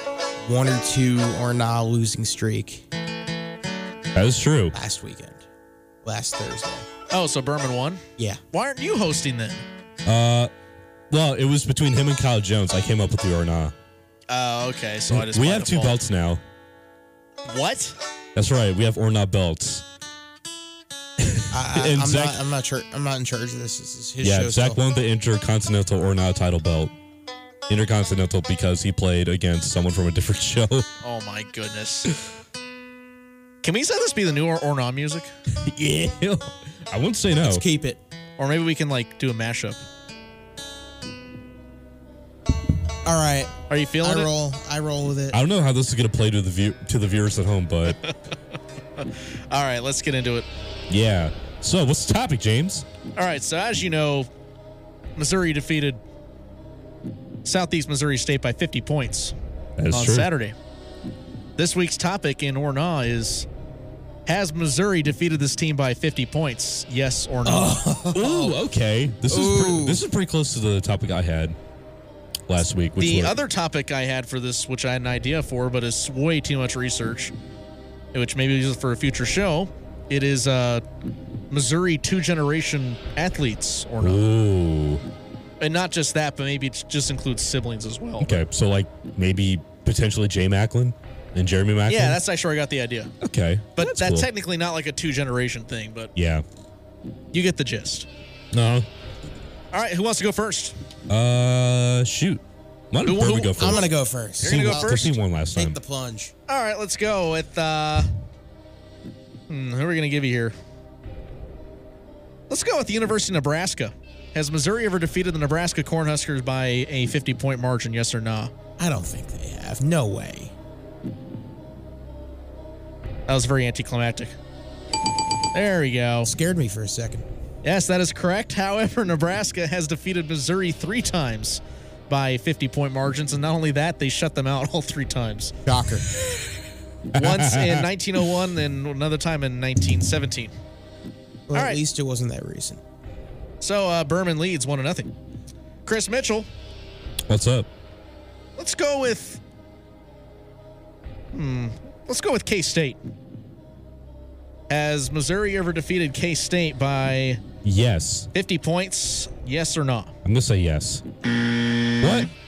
one or two or not losing streak That is true. last weekend, last Thursday. Oh, so Berman won. Yeah. Why aren't you hosting then? Uh, well, it was between him and Kyle Jones. I came up with the or not. Oh, okay. So I just we by have two default- belts now. What? That's right. We have or not belts. I, I, And I'm, Zach- not, I'm not sure. I'm not in charge of this. This is his yeah, show. Zach so- won the Intercontinental or not title belt. Intercontinental because he played against someone from a different show. Oh my goodness. Can we say this be the new or, or not music? yeah. I wouldn't say no. Let's keep it. Or maybe we can like do a mashup. All right. Are you feeling I it? roll. I roll with it. I don't know how this is going to play to the view- to the viewers at home, but All right, let's get into it. yeah. So, what's the topic, James? All right, so as you know, Missouri defeated Southeast Missouri State by 50 points That is on true. Saturday. This week's topic in or nah is has Missouri defeated this team by 50 points? Yes or no? Ooh, okay. This is pretty, this is pretty close to the topic I had last week. Which the was- other topic I had for this, which I had an idea for, but it's way too much research, which maybe is for a future show. It is uh, Missouri two generation athletes or not, Ooh. and not just that, but maybe it just includes siblings as well. Okay, so like maybe potentially Jay Macklin and Jeremy Macklin. Yeah, that's actually where I got the idea. okay. But that's that's cool. technically not like a two generation thing, but yeah. you get the gist. No. All right, who wants to go first? Uh, shoot. Why did Who- Burby who- go 1st I'm gonna go first. You're gonna go first? He won last time. Take the plunge. All right, let's go with uh, hmm, who are we going to give you here? Let's go with the University of Nebraska. Has Missouri ever defeated the Nebraska Cornhuskers by a 50 point margin? Yes or no? I don't think they have. No way. That was very anticlimactic. There we go. Scared me for a second. Yes, that is correct. However, Nebraska has defeated Missouri three times by 50 point margins. And not only that, they shut them out all three times. Shocker. Once in 1901 and another time in 1917. All Well, at right. least it wasn't that recent. So uh, Berman leads one to nothing. Chris Mitchell, What's up? let's go with. Hmm. Let's go with K State. Has Missouri ever defeated K State by Yes. 50 points? Yes or not? I'm gonna say yes. What?